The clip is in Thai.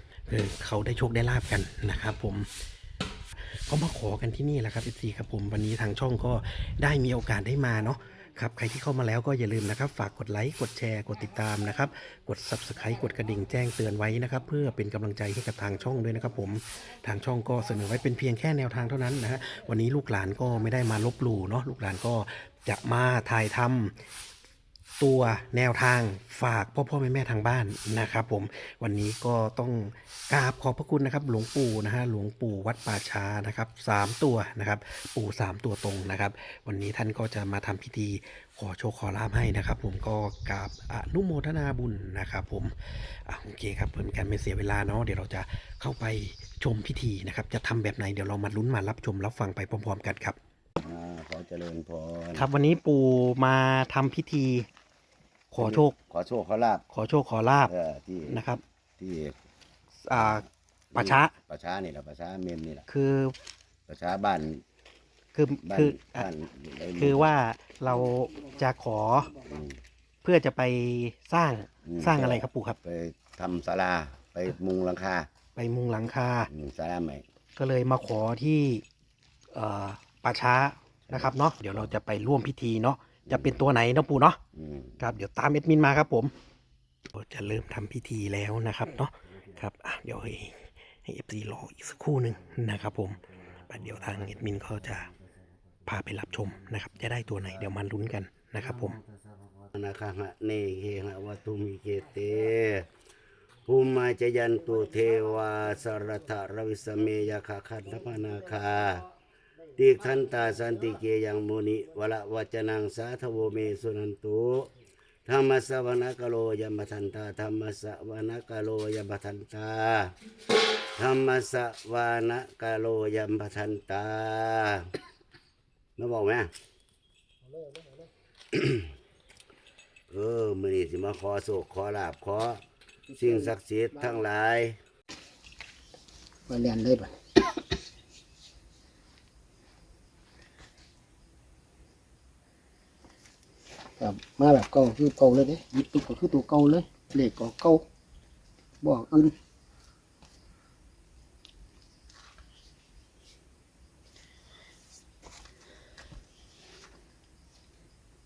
เออเขาได้โชคได้ลาบกันนะครับ ผมก็มาขอกันที่นี่แหละครับ FC ครับผมวันนี้ทางช่องก็ได้มีโอกาสได้มาเนาะ ครับใครที่เข้ามาแล้วก็อย่าลืมนะครับ ฝากกดไลค์กดแชร์กดติดตามนะครับ กด Subscribe กดกระดิ่งแจ้งเตือนไว้นะครับ เพื่อเป็นกำลังใจให้กับทางช่องด้วยนะครับ ผมทางช่องก็เสนอไว้เป็นเพียงแค่แนวทางเท่านั้นนะฮะวันนี้ลูกหลานก็ไม่ได้มาลบหลู่เนาะลูกหลานก็จะมาถ่ายทำ ตัวแนวทางฝากพ่อพ่อแม่แม่ทางบ้านนะครับ ผมวันนี้ก็ต้องกราบขอบพระคุณนะครับ หลวงปู่นะฮะหลวงปู่วัดป่าช้านะครับสามตัวนะครับ ปู่สามตัวตรงนะครับ วันนี้ท่านก็จะมาทำพิธีขอโชคขอลาบให้นะครับ ผมก็กราบอนุโมทนาบุญนะครับ ผมอะโอเคครับเพื่อเป็นการไม่เสียเวลาเนาะเดี๋ยวเราจะเข้าไปชมพิธีนะครับ จะทำแบบไหนเดี๋ยวเรามาลุ้นมารับชมรับฟังไปพร้อม ๆ กันครับอ่าขอเจริญพรครับวันนี้ปู่มาทำพิธี ขอโชค ขอโชคขอลาบขอโชคขอลาบเออที่นะครับ ที่อ่าป่าช้าป่าช้านี่แหละป่าช้าเมมนี่แหละคือป่าช้าบ้านคือบ้านคืออะบ้านไคือว่าเราจะขออืมเพื่อจะไปสร้างอืมสร้างอะไรครับปู่ครับ ไปทำศาลาไปมุงหลังคา ไปมุงหลังคาอืมศาลาใหม่ก็เลยมาขอที่เอ่อป่าช้านะครับเนาะเดี๋ยวเราจะไปร่วมพิธีเนาะ จะเป็นตัวไหนเนาะปู่เนาะอืมครับเดี๋ยวตามเอ็ดมินมาครับผมเราจะเริ่มทำพิธีแล้วนะครับเนาะครับอะเดี๋ยวให้ให้เอฟซีรออีกสักครู่หนึ่งนะครับ ผมเดี๋ยวทางเอ็ดมินเขาจะพาไปรับชมนะครับ จะได้ตัวไหนเดี๋ยวมาลุ้นกันนะครับ ผมนาคหะเนเฮหะวัตุมิเกเตภูมิมาจยันตุเทวาสรทะรวิสเมยคาคันธพนาคา ติขันตาสันติเกยังมุนิวละวัจนังสาธโวเมสุนันตุธรรมสวนกโลยมทันตาธรรมสวนกโลยมทันตาธรรมสวนกโลยมทันตามาบอกไหมเออมือนี้สิมาขอโศกขอลาบขอสิ่งศักดิ์สิทธิ์ทั้งหลายมาเรียนเลยบ่ะครับ มาแบบเก่าคือเก่าเลยเด้หยิบตุ๊กก็คือตัวเก่าเลยเลขก็เก่าบอกอื่น